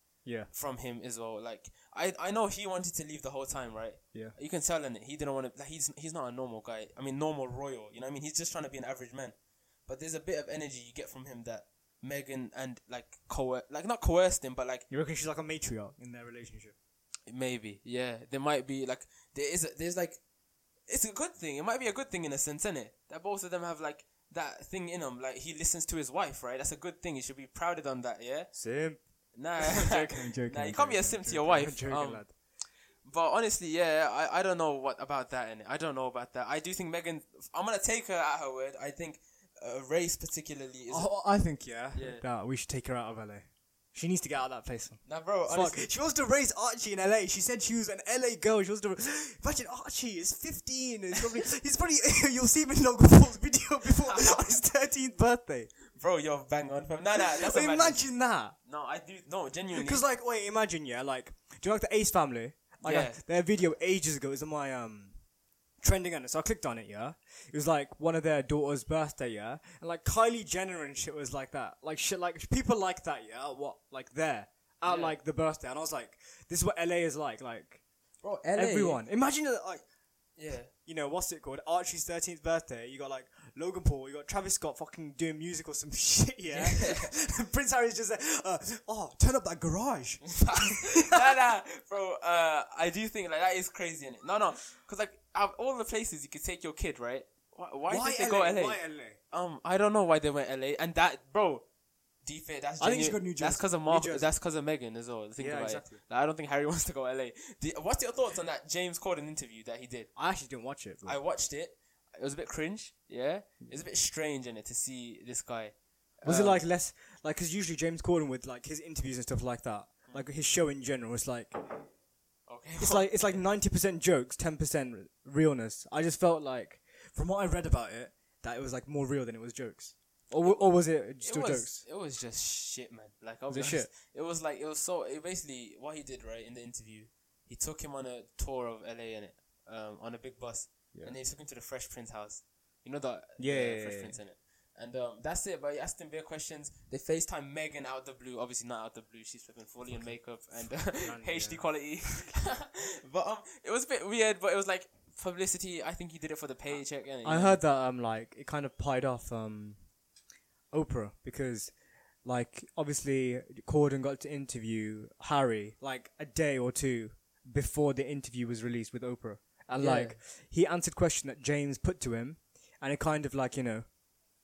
Yeah. from him as well. Like I, I know he wanted to leave the whole time, right? Yeah. You can tell in it. He didn't want to. Like, he's he's not a normal guy. I mean, normal royal. You know what I mean? He's just trying to be an average man. But there's a bit of energy you get from him that Megan and like coer like not coerced him, but like You reckon she's like a matriarch in their relationship? maybe yeah there might be like there is a, there's like it's a good thing. It might be a good thing in a sense, innit? That both of them have like that thing in them. Like he listens to his wife, right? That's a good thing. He should be prouded on that. Yeah. Sim. Nah. I'm joking. I'm joking. nah, I'm you can't be a joking, simp I'm to your joking, wife. I'm joking, um, lad. But honestly, yeah, I, I don't know what about that, and I don't know about that. I do think Megan. I'm gonna take her at her word. I think uh, race particularly is. Oh, I think yeah. Yeah. That we should take her out of LA. She needs to get out of that place. man. Nah, bro. Fuck. Honestly, She wants to raise Archie in LA. She said she was an LA girl. She wants to. Imagine Archie is 15. And he's probably. he's probably. you'll see him in Logan Paul's video before his 13th birthday. bro, you're bang on. fam. Nah, nah, that's a bad- imagine that. No, I do. No, genuinely. Because like, wait, imagine yeah, like, do you like the Ace Family? Like, Yeah. I- their video ages ago is on my um trending on it, so I clicked on it. Yeah, it was like one of their daughter's birthday. Yeah, and like Kylie Jenner and shit was like that. Like shit, like people like that. Yeah, what like there out Yeah. like the birthday, and I was like, this is what LA is like. Like bro, everyone, imagine uh, like Yeah. you know, what's it called? Archie's 13th birthday. You got like Logan Paul, you got Travis Scott fucking doing music or some shit, yeah? Prince Harry's just like, uh, oh, turn up that garage. nah, nah, bro. Uh, I do think like that is crazy in it. No, no, because like out of all the places you could take your kid, right? Why, why, Why did they LA? go LA? Why LA? Um, I don't know why they went LA, and that bro, deep it. That's I genuine- think she got New That's Jersey. because of New Mark. Jersey. That's because of Megan as well. Think Yeah, about exactly. it. Like, I don't think Harry wants to go LA. Do- what's your thoughts on that James Corden interview that he did? I actually didn't watch it. I watched it. It was a bit cringe. Yeah, it was a bit strange in it to see this guy. was Um, it like less, like, because usually James Corden with like his interviews and stuff like that, like his show in general, it's like, Okay. it's like, it's like 90% jokes, 10% r- realness. I just felt like, from what I read about it, that it was like more real than it was jokes. Or, w- or was it it still was, jokes? It was just shit, man. Like I was it shit? It was like it was so. It basically what he did right in the interview. He took him on a tour of LA in it, um, on a big bus, and they took him to the Fresh Prince house. You know that Yeah, the yeah, yeah, Fresh yeah. Prince in it. And um, that's it. But he asked him bare questions. They FaceTime Megan out the blue. Obviously not out the blue. She's flipping fully in makeup and uh, man, HD yeah. quality. but um, it was a bit weird. But it was like publicity. I think he did it for the paycheck. innit? I heard that um like it kind of pied off um Oprah because like obviously Corden got to interview Harry like a day or two before the interview was released with Oprah and Yeah. like he answered question that James put to him and it kind of like you know